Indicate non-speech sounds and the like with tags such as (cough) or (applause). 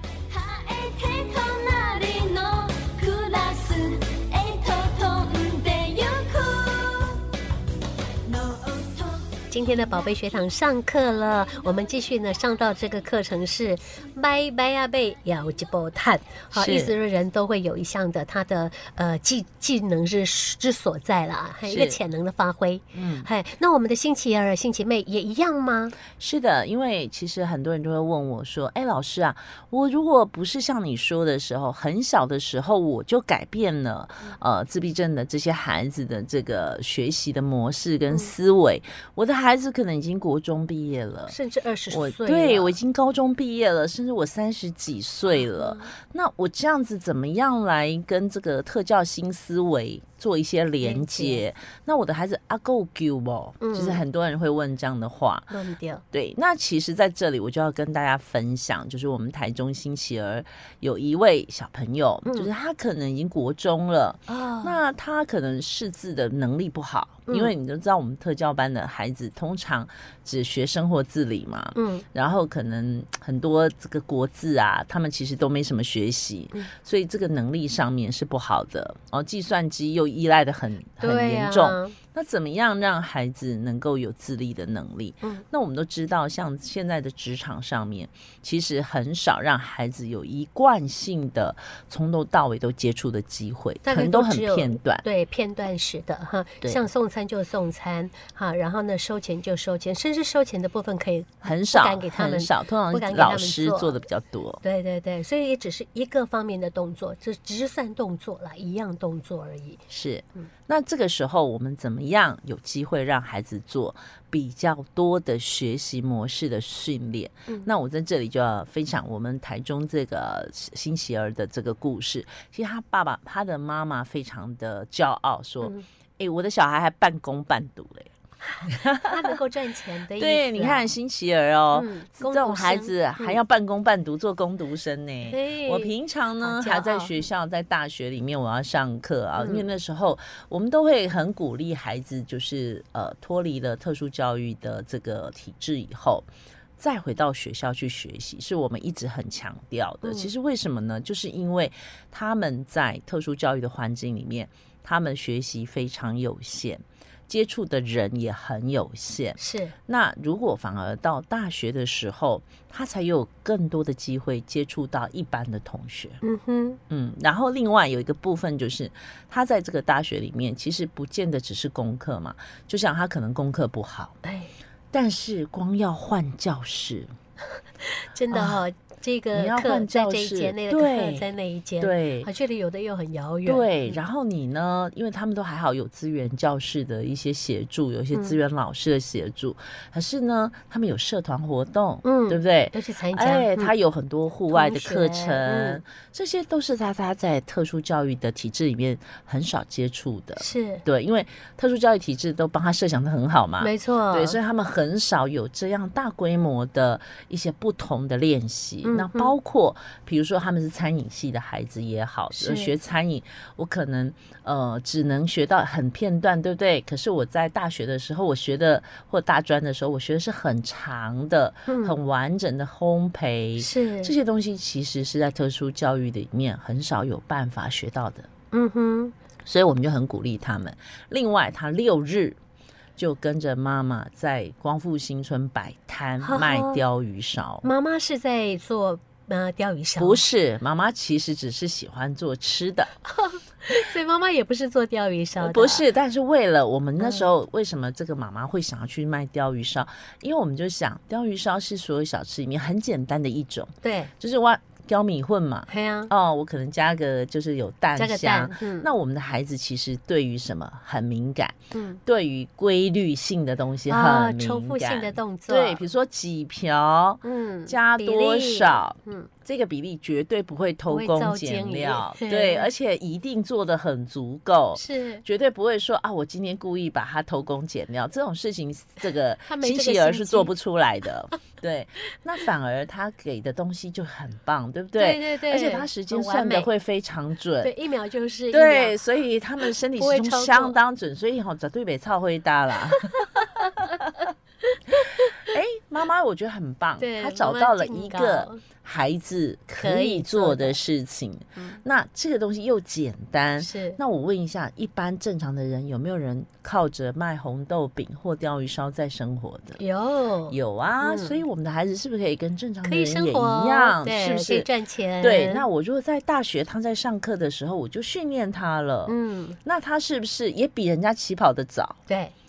今天的宝贝学堂上课了，我们继续呢上到这个课程是拜拜啊贝要吉波探，好，是意思是人都会有一项的他的呃技技能是之所在啦，还有一个是潜能的发挥。嗯，嘿，那我们的星期儿、星期妹也一样吗？是的，因为其实很多人都会问我说：“哎，老师啊，我如果不是像你说的时候，很小的时候我就改变了嗯呃自闭症的这些孩子的这个学习的模式嗯跟思维，我的孩子可能已经国中毕业了。”甚至二十我岁了，对我已经高中毕业了，甚至我三十几岁了。嗯那我这样子怎么样来跟这个特教新思维做一些连连接接？那我的孩子阿够 Q 不？就是嗯很多人会问这样的话。弄掉，对，那其实在这里我就要跟大家分享，就是我们台中新奇儿有一位小朋友，嗯就是他可能已经国中了，哦那他可能识字的能力不好，嗯因为你都知道我们特教班的孩子通常只学生活自理嘛，嗯然后可能很多这个国字啊，他们其实都没什么学习，嗯所以这个能力上面是不好的。哦，计算机又依赖的很很对啊严呀重。那怎么样让孩子能够有自立的能力？嗯那我们都知道，像现在的职场上面，其实很少让孩子有一贯性的从头到尾都接触的机会，大可概能都都很只有片段。对，片段式的哈，对像送餐就送餐哈，然后呢收钱就收钱，甚至收钱的部分可以，很少敢给，他们很少，通不敢常给他们老师做做的比较多。对对对，所以也只是一个方面的动作，这只是算动作啦，一样动作而已。是嗯，那这个时候我们怎么样有机会让孩子做比较多的学习模式的训练？嗯那我在这里就要分享我们台中这个新奇儿的这个故事。其实他爸爸他的妈妈非常的骄傲，说：“哎、嗯我的小孩还半工半读嘞、他能够赚钱 (laughs) 的意思、啊对，你看，新奇儿哦，嗯这种孩子工读生嗯还要半工半读做工读生呢、嘿我平常呢好骄傲还在学校，在大学里面我要上课啊，嗯因为那时候我们都会很鼓励孩子，就是呃脱离了特殊教育的这个体制以后。再回到学校去学习，是我们一直很强调的。嗯其实为什么呢？就是因为他们在特殊教育的环境里面，他们学习非常有限，接触的人也很有限。是那如果反而到大学的时候，他才有更多的机会接触到一般的同学。嗯哼，嗯，然后另外有一个部分就是，他在这个大学里面，其实不见得只是功课嘛，就像他可能功课不好，哎，但是光要换教室，真的哈、这个啊你要课换在教这一室间，那个对课在那一间，对啊，距离有的又很遥远，对，然后你呢？因为他们都还好有资源教室的一些协助，有一些资源老师的协助，可是呢，他们有社团活动，嗯对不对？要去参加，嗯哎，他有很多户外的课同程，学嗯这些都是他他在特殊教育的体制里面很少接触的。是对，因为特殊教育体制都帮他设想的很好嘛，没错，啊对，所以他们很少有这样大规模的一些不同的练习。嗯那哼包括比如说他们是餐饮系的孩子也好，呃是学餐饮，我可能呃只能学到很片段，对不对？可是我在大学的时候，我学的或大专的时候，我学的是很长的、嗯很完整的烘焙。是这些东西其实是在特殊教育里面很少有办法学到的。嗯哼，所以我们就很鼓励他们。另外，他六日就跟着妈妈在光复新村摆摊卖鲷鱼烧。妈妈是在做呃钓鱼烧，不是，妈妈其实只是喜欢做吃的，所以妈妈也不是做钓鱼烧的，不是。但是为了我们那时候，为什么这个妈妈会想要去卖鲷鱼烧？因为我们就想，鲷鱼烧是所有小吃里面很简单的一种，对，就是挖鲷米混嘛。嘿呀、哦，我可能加个就是有蛋加个香蛋。，嗯，那我们的孩子其实对于什么很敏感，嗯对于规律性的东西啊，很敏感，重复性的动作，对，比如说几瓢嗯加比多例少，嗯这个比例绝对不会偷不会造工奸减淫料，对对，而且一定做的很足够。是绝对不会说啊，我今天故意把它偷工减料这种事情，这个 (laughs) 他没这新个奇儿心是机做不出来的。 (laughs) 对，那反而他给的东西就很棒，对不对对？对对，而且他时间很完算的美会非常准。对一秒就是一对，秒，所以他们身体不会始终超过相 (laughs) 当准，所以吼、绝对别超会搭啦。哎，妈妈妈我觉得很棒，对她找妈妈到了进一高个孩子可可以以做做的的事情嗯。那这个东西又简单，是那我问一下，一般正常的人有没有人靠着卖红豆饼或鲷鱼烧在生活的？有有啊，嗯所以我们的孩子是不是可以跟正常的可以人生也活，哦一样，对是不可以是？赚钱？对，那我如果在大学他在上课的时候，我就训练他了，嗯，那他是不是也比人家起跑的早？对，